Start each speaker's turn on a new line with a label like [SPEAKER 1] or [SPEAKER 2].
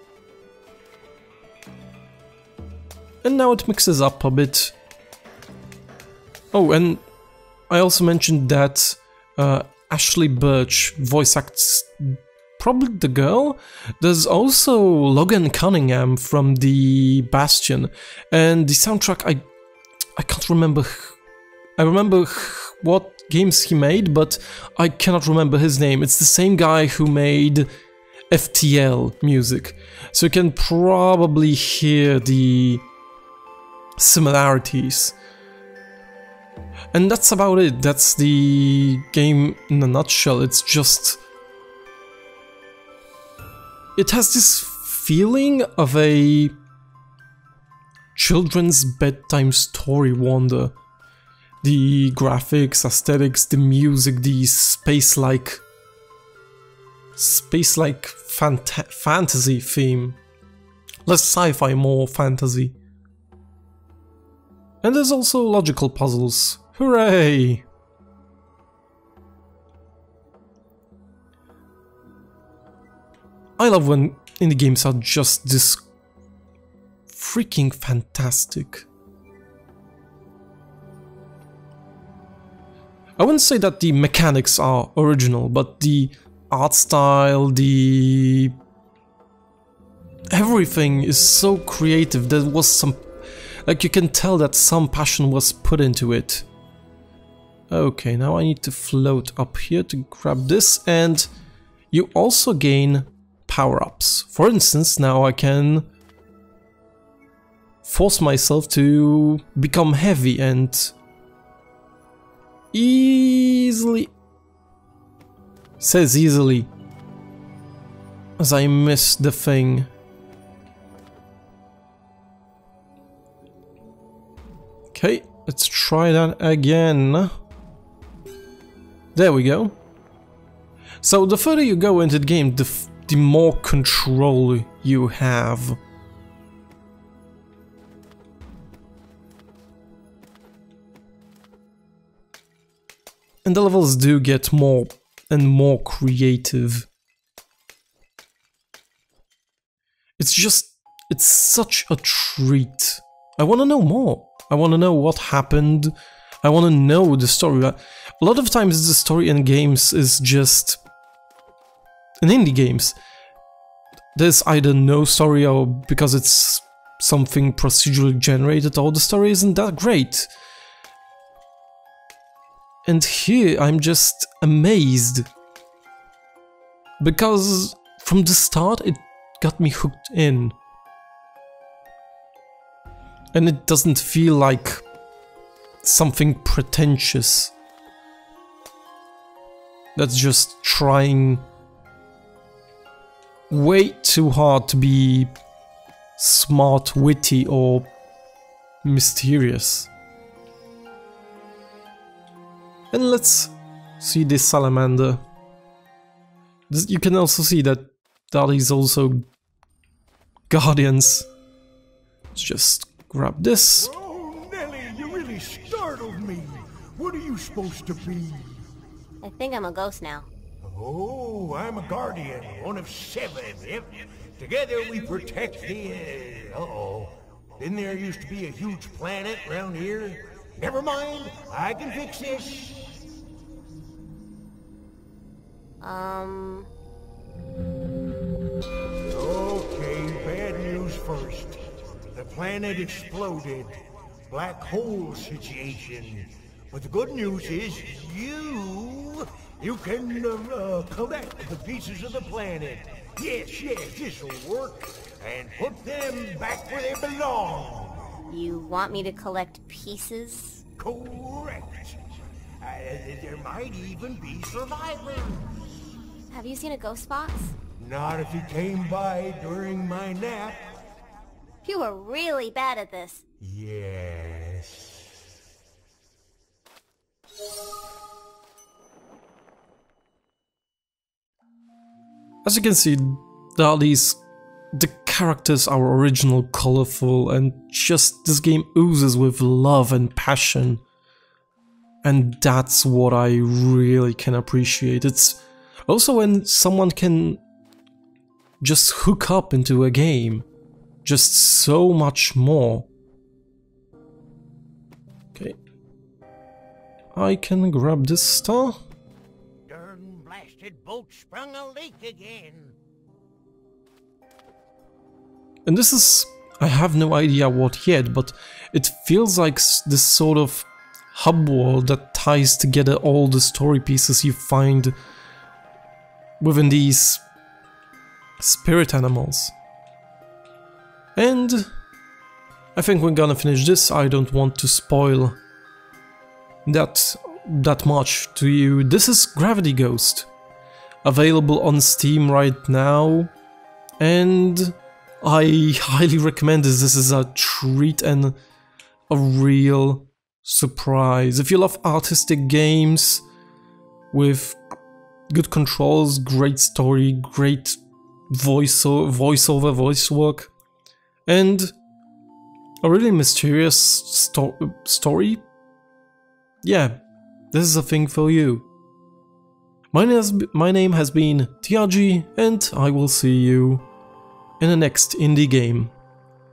[SPEAKER 1] And now it mixes up a bit. Oh, and I also mentioned that uh, Ashly Burch voice acts probably the girl. There's also Logan Cunningham from the Bastion, and the soundtrack I I can't remember. I remember what games he made, but I cannot remember his name. It's the same guy who made FTL music. So you can probably hear the similarities. And that's about it. That's the game in a nutshell. It's just... It has this feeling of a children's bedtime story wonder. The graphics, aesthetics, the music, the space-like space-like fanta fantasy theme. Less sci-fi, more fantasy. And there's also logical puzzles. Hooray! I love when indie games are just this freaking fantastic. I wouldn't say that the mechanics are original, but the art style, the... Everything is so creative, there was some... Like you can tell that some passion was put into it. Okay, now I need to float up here to grab this and you also gain power-ups. For instance, now I can force myself to become heavy and easily says easily as I miss the thing. Okay, let's try that again. There we go. So the further you go into the game, the, the more control you have. And the levels do get more and more creative. It's just, it's such a treat. I want to know more. I want to know what happened. I want to know the story. A lot of times the story in games is just... In indie games, there's either no story or because it's something procedurally generated or the story isn't that great. And here I'm just amazed. Because from the start it got me hooked in. And it doesn't feel like something pretentious. That's just trying way too hard to be smart, witty or mysterious. And let's see this salamander. You can also see that that is also guardians. Let's just grab this.
[SPEAKER 2] Oh, Nelly, you really startled me. What are you supposed to be?
[SPEAKER 3] I think I'm a ghost now.
[SPEAKER 2] Oh, I'm a guardian, one of seven. Yep. Together we protect the... Uh, uh-oh. Didn't there used to be a huge planet around here? Never mind, I can fix this.
[SPEAKER 3] Um...
[SPEAKER 2] Okay, bad news first. Planet exploded. Black hole situation. But the good news is, you... You can, uh, uh, collect the pieces of the planet. Yes, yes, this'll work. And put them back where they belong.
[SPEAKER 3] You want me to collect pieces?
[SPEAKER 2] Correct. Uh, there might even be survivors.
[SPEAKER 3] Have you seen a ghost fox?
[SPEAKER 2] Not if you came by during my nap.
[SPEAKER 3] You were really bad at this.
[SPEAKER 2] Yes.
[SPEAKER 1] As you can see, there are these... The characters are original, colorful, and just this game oozes with love and passion. And that's what I really can appreciate. It's also when someone can just hook up into a game. Just so much more. Okay. I can grab this star.
[SPEAKER 2] Darn blasted boat sprung a leak again.
[SPEAKER 1] And this is... I have no idea what yet, but it feels like this sort of hub world that ties together all the story pieces you find within these spirit animals. And I think we're gonna finish this. I don't want to spoil that that much to you. This is Gravity Ghost, available on Steam right now, and I highly recommend this. This is a treat and a real surprise. If you love artistic games with good controls, great story, great voice voiceover, voice work, and a really mysterious sto story, yeah, this is a thing for you. My, my name has been TRG, and I will see you in the next indie game.